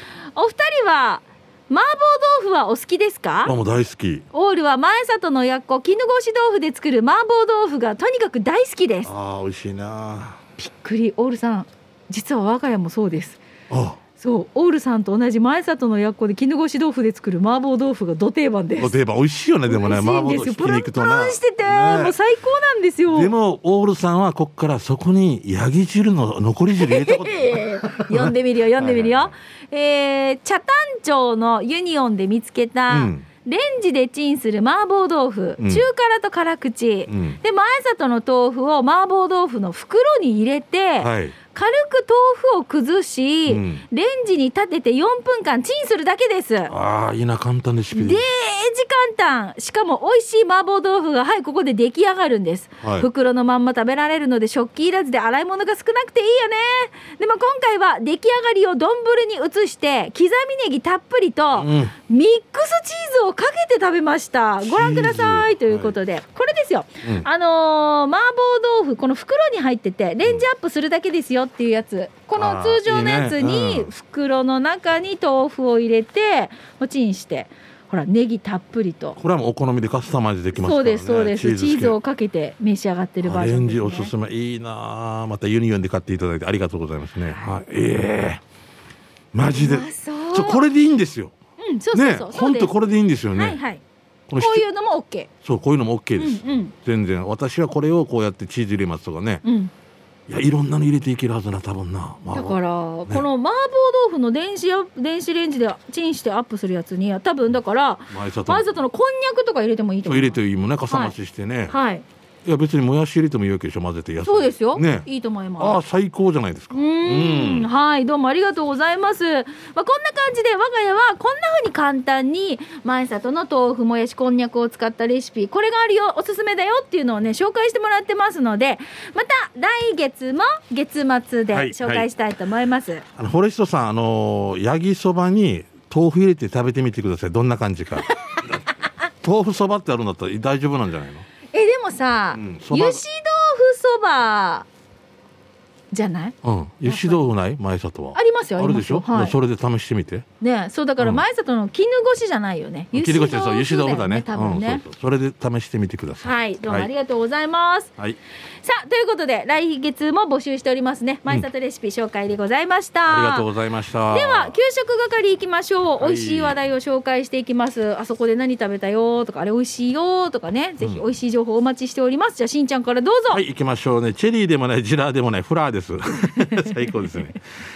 お二人は麻婆豆腐はお好きですかあもう大好きオールは前里のやっこ絹ごし豆腐で作る麻婆豆腐がとにかく大好きですああ美味しいなびっくりオールさん実は我が家もそうですあそうオールさんと同じ前里のやっこで絹ごし豆腐で作る麻婆豆腐がど定番です例えば美味しいよねでもね美味しいんですよひプきラン肉プとなランしてて、ねもう最高なんですよでもオールさんはここからそこにヤギ汁の残り汁入れた こと読んでみるよ読んでみるよ。えー、茶炭町のユニオンで見つけた、うんレンジでチンする麻婆豆腐、うん中辛と辛口、うんで前里の豆腐を麻婆豆腐の袋に入れて、はい軽く豆腐を崩し、うんレンジに立てて4分間チンするだけです。でああいいな簡単レシピ時間短しかも美味しい麻婆豆腐がはいここで出来上がるんです、はい袋のまんま食べられるので食器いらずで洗い物が少なくていいよねでも今回は出来上がりを丼に移して刻みネギたっぷりと、うんミックスチーズをかけて食べましたご覧くださいということで、これですよ、うんあのー麻婆豆腐この袋に入っててレンジアップするだけですよっていうやつこのあー通常のやついいねにうん袋の中に豆腐を入れてもうチンしてほらネギたっぷりと、これはもうお好みでカスタマイズできますかそらうねですそうですチー好きズをかけて召し上がってるバアージレョンンです、ね、ジおすすめいいなあまたユニオンで買っていただいてありがとうございますね、はい、ええマジでうまそうちょこれでいいんですようんそうそうねそう、そう本です当これでいいんですよね、はいはいこのこう七いうのも OK そうこういうのも OK です、うんうん全然私はこれをこうやってチーズ入れますとかねうんいやいろんなの入れていけるはずな多分な、まあだから、この麻婆豆腐の電子や電子レンジでチンしてアップするやつには多分だから前里前里のこんにゃくとか入れてもいいとそう思う入れていいもんねかさ増ししてね、はいい、や別にもやし入れてもいいわけでしょ混ぜてやつそうですよ、ねいいと思いあまあす最高じゃないですかうーんはいどうもありがとうございます、まあ、こんな感じで我が家はこんな風に簡単に前里の豆腐もやしこんにゃくを使ったレシピこれがあるよおすすめだよっていうのをね紹介してもらってますのでまた来月も月末ではい紹介したいと思います、あのフォレストさん、あのーヤギそばに豆腐入れて食べてみてください。どんな感 じか。豆腐そばってあるんだったら大丈夫なんじゃないのえでもさ、うんゆしそ豆ば腐そばじゃないうん。ゆし豆腐ない前里は。ありますよあるでしょ、ありますよはいそれで試してみて。ねそうだからうん前里の絹ごしじゃないよね、ゆし切り口でそう、ゆし豆腐だね。多分うんね、そうそう。それで試してみてください。はいどうもありがとうございます、はい。さあということで来月も募集しておりますね前里レシピ紹介でございました、ありがとうございました。では給食係行きましょう、はい美味しい話題を紹介していきますあそこで何食べたよとかあれ美味しいよとかねぜひ美味しい情報お待ちしております、じゃあしんちゃんからどうぞ、はい、行きましょうね。チェリーでもない、ジラーでもない、フラーです。 最高ですね。